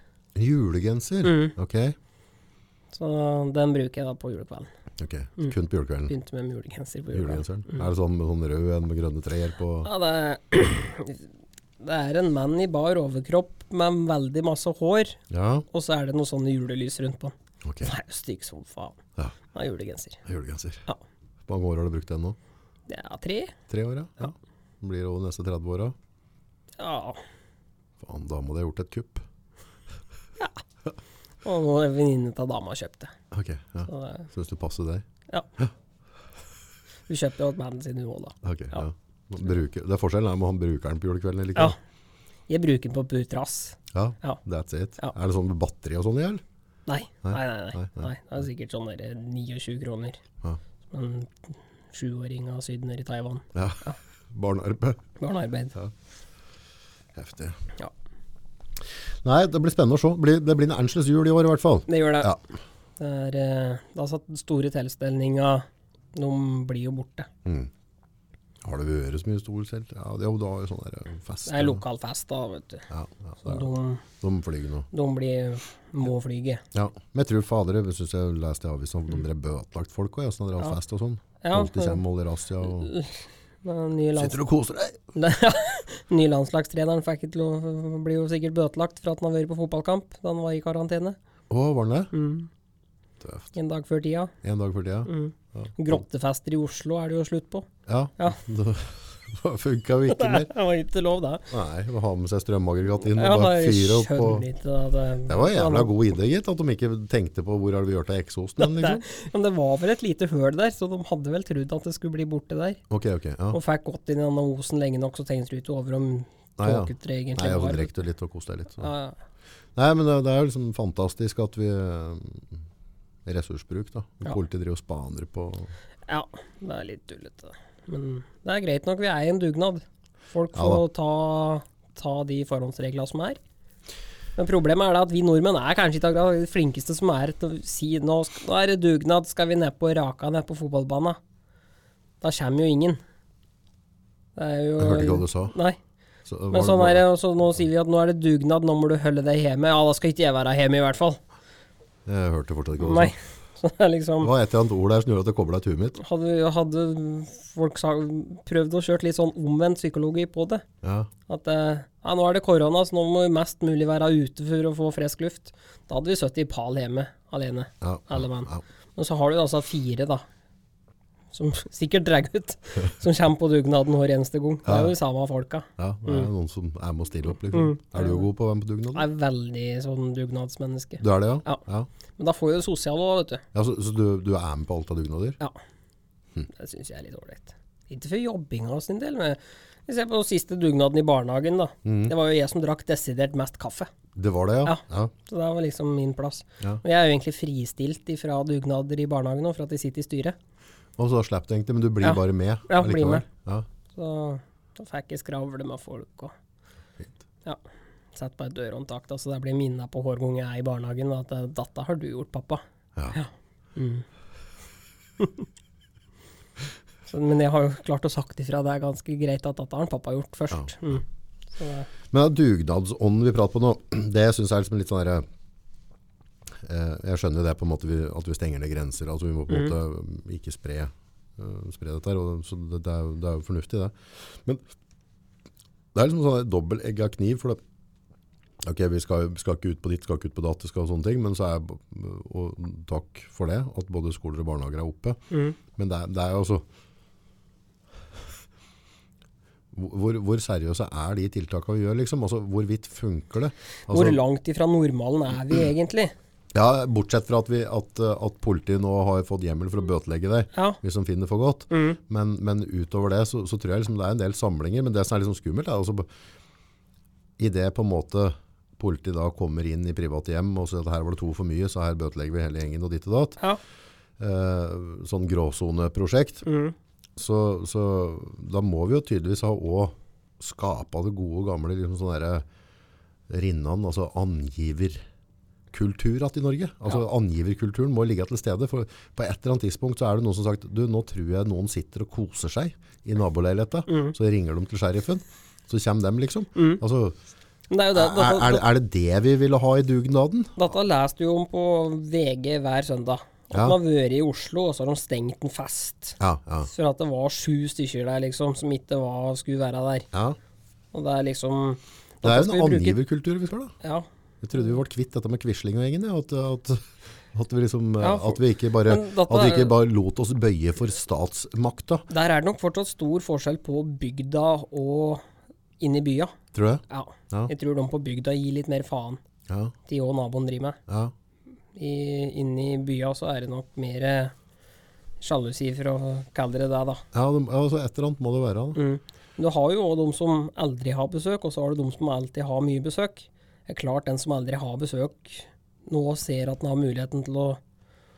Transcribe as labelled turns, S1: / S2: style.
S1: er julegenser?
S2: Mm.
S1: Ok.
S2: så den bruker jeg da på julekvelden.
S1: ok. Kun på julekvelden.
S2: Begynte med en julegenser på Mm. julekvelden. Mm.
S1: Julegenseren. Er det sånn, med sånn rød en med grønne trær på
S2: Ja, det er, det er en mann i bar overkropp med veldig masse hår,
S1: Ja,
S2: og så er det noen sånne julelys rundt på den.
S1: ok.
S2: Det er jo stygg som faen.
S1: Ja,
S2: Han har julegenser.
S1: julegenser.
S2: Ja.
S1: Hvor mange år har du brukt den nå?
S2: Det er tre.
S1: Tre år, ja? ja. Blir det over de neste 30 åra?
S2: Ja.
S1: Faen, da må du ha gjort et kupp.
S2: Og nå er venninnen til dama kjøpt det.
S1: Ok, ja.
S2: Så det-
S1: Syns du passer deg?
S2: Ja. Hun kjøper jo banden sin, hun òg, da.
S1: Ok, ja.
S2: Ja.
S1: Man Bruker, det er forskjellen er om han bruker den på julekvelden eller
S2: Ja.
S1: ikke.
S2: Jeg bruker den på putrass.
S1: Ja.
S2: Ja.
S1: That's it.
S2: Ja.
S1: Er det sånn med batteri og sånn i hjel?
S2: Nei, nei, nei. nei,
S1: nei,
S2: nei,
S1: nei.
S2: Det er sikkert sånn der 29 kroner.
S1: Ja.
S2: Som en sjuåring av Syden eller i Taiwan.
S1: Ja. Barnearbeid.
S2: Barnearbeid.
S1: Heftig.
S2: Ja.
S1: Nei, det blir spennende å se. Det blir, det blir en Angeles jul i år i hvert fall.
S2: Det gjør det.
S1: Ja.
S2: Det er, eh, da satt den store tilstelninga De blir jo borte.
S1: Har det vært så mye stor selv? Ja, det er jo da sånn der fest.
S2: Det er lokalfest, da, vet du.
S1: Ja, ja, det
S2: Så
S1: er det.
S2: de,
S1: de flyger nå.
S2: de blir, må flyge.
S1: Ja, men jeg tror fader, jeg synes jeg leste i avisen om de drev bøtlagt folk også, ja, sånn dere har
S2: Ja.
S1: fest og sånn.
S2: Ja,
S1: Alltid kommer og holder razzia og
S2: Den nye, lands
S1: sitter og koser deg.
S2: nye landslagstreneren fikk ikke lov, blir jo sikkert bøtelagt for at han har vært på fotballkamp da han var i karantene.
S1: Å, var den det?
S2: Mm. Tøft. En dag før tida.
S1: En dag for tida?
S2: Mm. Grottefester i Oslo er det jo slutt på.
S1: Ja.
S2: Ja.
S1: Da, da funka jo ikke
S2: Det
S1: mer.
S2: var ikke lov, det.
S1: Nei, å ha med seg strømaggregat inn
S2: Ja,
S1: og bare
S2: jeg
S1: fyre opp
S2: skjønner
S1: og
S2: ikke at eh, det,
S1: Det var en jævla god idé, gitt, at de ikke tenkte på hvor har vi gjort av eksosen hen, liksom.
S2: Men det var vel et lite høl der, så de hadde vel trodd at det skulle bli borte der.
S1: Ok, ok. Ja.
S2: Og fikk gått inn i denne osen lenge nok, så tenkte du ikke over om
S1: Nei, ja.
S2: tåkete egentlig
S1: Nei, jeg
S2: var.
S1: har drukket litt og kost deg litt. Så.
S2: Ja, ja.
S1: Nei, men det, det er jo liksom fantastisk at vi eh, Ressursbruk, da.
S2: Ja.
S1: Politiet driver og spaner på
S2: Ja, det er litt tullete. Men det er greit nok, vi er i en dugnad. Folk
S1: Ja
S2: får ta, ta de forhåndsreglene som er. Men problemet er da at vi nordmenn er kanskje ikke akkurat de flinkeste som er til å si nå, sk- nå er det dugnad, skal vi ned på Raka, ned på fotballbanen. Da kommer jo ingen. Det er jo
S1: Jeg hørte ikke hva du sa.
S2: Nei.
S1: Så,
S2: Øh, Men sånn er det, og så nå sier vi at nå er det dugnad, nå må du holde deg hjemme. Ja, da skal ikke jeg være hjemme i hvert fall.
S1: Jeg hørte fortsatt ikke hva
S2: Nei.
S1: du sa.
S2: Så det er liksom
S1: Det var et eller annet ord der som gjorde at det kobla til huet mitt.
S2: hadde, hadde folk sa, prøvd å kjøre litt sånn omvendt psykologi på det.
S1: Ja.
S2: At eh, ja, nå er det korona, så nå må vi mest mulig være ute for å få frisk luft. Da hadde vi sittet i pal hjemme alene.
S1: Ja,
S2: Alle mann.
S1: ja.
S2: Men så har du altså fire, da. Som sikkert drar ut. Som kommer på dugnaden hver eneste gang. Det er jo de samme folka.
S1: ja, det
S2: Mm.
S1: er noen som er med å stille opp, liksom. Er du god på å være med på dugnad?
S2: Jeg er veldig sånn dugnadsmenneske.
S1: Du er det, ja?
S2: Ja. Men da får jo det sosiale òg, vet du.
S1: Ja, så, så du, du er med på alt av dugnader?
S2: Ja.
S1: Hm.
S2: Det syns jeg er litt ålreit. Ikke for jobbinga sin del, men vi ser på den siste dugnaden i barnehagen, da.
S1: Mhm.
S2: Det var jo jeg som drakk desidert mest kaffe.
S1: Det var det, ja?
S2: Ja.
S1: ja.
S2: Så det var liksom min plass.
S1: Ja.
S2: Og jeg er jo egentlig fristilt ifra dugnader i barnehagen nå, for at de sitter i styret.
S1: Og så slapp du egentlig, men du blir
S2: Ja.
S1: bare med?
S2: Ja, blir
S1: allikevel.
S2: med.
S1: Ja.
S2: Så da fikk jeg skravle med folk og
S1: Fint.
S2: ja. Sett på et dørhåndtak, da, så jeg blir minna på hver gang jeg er i barnehagen at eh, 'dette har du gjort, pappa'.
S1: Ja.
S2: Så, men jeg har jo klart å sagt ifra. Det er ganske greit at 'dette har han pappa gjort' først. Mm. Så det-
S1: Men den dugnadsånden vi prater på nå, det syns jeg er liksom litt sånn derre eh, Jeg skjønner jo det på en måte vi, at vi stenger ned grenser. Altså vi må på en måte ikke spre, eh, spre dette her. Og, så det, det, er, jo- det er jo fornuftig, det. Men det er liksom sånn der dobbeltegga kniv. For det, ok, vi skal, vi skal ikke ut på ditt, skal ikke ut på datt, skal sånne ting. Men så er Og takk for det, at både skoler og barnehager er oppe. Men det, er- det er jo altså hvor, hvor seriøse er de tiltakene vi gjør, liksom? Altså, hvorvidt funker det? Altså,
S2: hvor langt ifra normalen er vi egentlig?
S1: Ja, bortsett fra at, vi, at, eh, at politiet nå har fått hjemmel for å bøtelegge deg,
S2: Ja. Mm.
S1: hvis de finner det for godt. Men, men utover det så, så tror jeg liksom det er en del samlinger, men det som er liksom skummelt er altså b- i det på en måte politiet da kommer inn i private hjem og sier at her var det to for mye, så her bøtelegger vi hele gjengen og ditt og datt.
S2: Ja.
S1: Eh, sånn gråsoneprosjekt.
S2: Mm.
S1: Så, så da må vi jo tydeligvis ha også skapet det gode gamle liksom sånn derre rinnan, altså angiverkultur at i Norge. Altså Angiverkulturen må ligge til stede. For på et eller annet tidspunkt så er det noen som har sagt du, nå tror jeg noen sitter og koser seg i naboleiligheta.
S2: Mm.
S1: Så ringer de til sheriffen. Så kommer dem, liksom. Altså,
S2: Men det er jo det.
S1: er,
S2: dette-
S1: er, er det det vi ville ha i dugnaden?
S2: Dette leser du jo om på VG hver søndag. At
S1: Ja.
S2: man har vært i Oslo, og så har de stengt en fest.
S1: Ja, ja.
S2: For at det var sju stykker der liksom, som ikke var, skulle være der.
S1: ja.
S2: Og det er liksom
S1: Det er
S2: Dette
S1: jo en
S2: skal vi bruke-
S1: angiverkultur vi skal ha.
S2: Ja.
S1: Jeg trodde vi ble kvitt dette med Quisling og gjengen. ja, At, at, at, vi liksom, eh,
S2: Ja, for-
S1: at vi ikke bare,
S2: Men dette
S1: at vi
S2: er-
S1: ikke bare lot oss bøye for statsmakta,
S2: Der er det nok fortsatt stor forskjell på bygda og inne i bya.
S1: tror jeg.
S2: Ja.
S1: Ja.
S2: Jeg tror de på bygda gir litt mer faen
S1: Ja,
S2: til hva naboen driver med.
S1: ja.
S2: I, inne i bya så er det nok mer eh, sjalusi, for å kalle det det, da.
S1: Ja, det, altså et eller annet må det være. Da.
S2: Men du har jo òg de som aldri har besøk, og så har du de som alltid har mye besøk. Det er klart den som aldri har besøk, nå ser at den har muligheten til å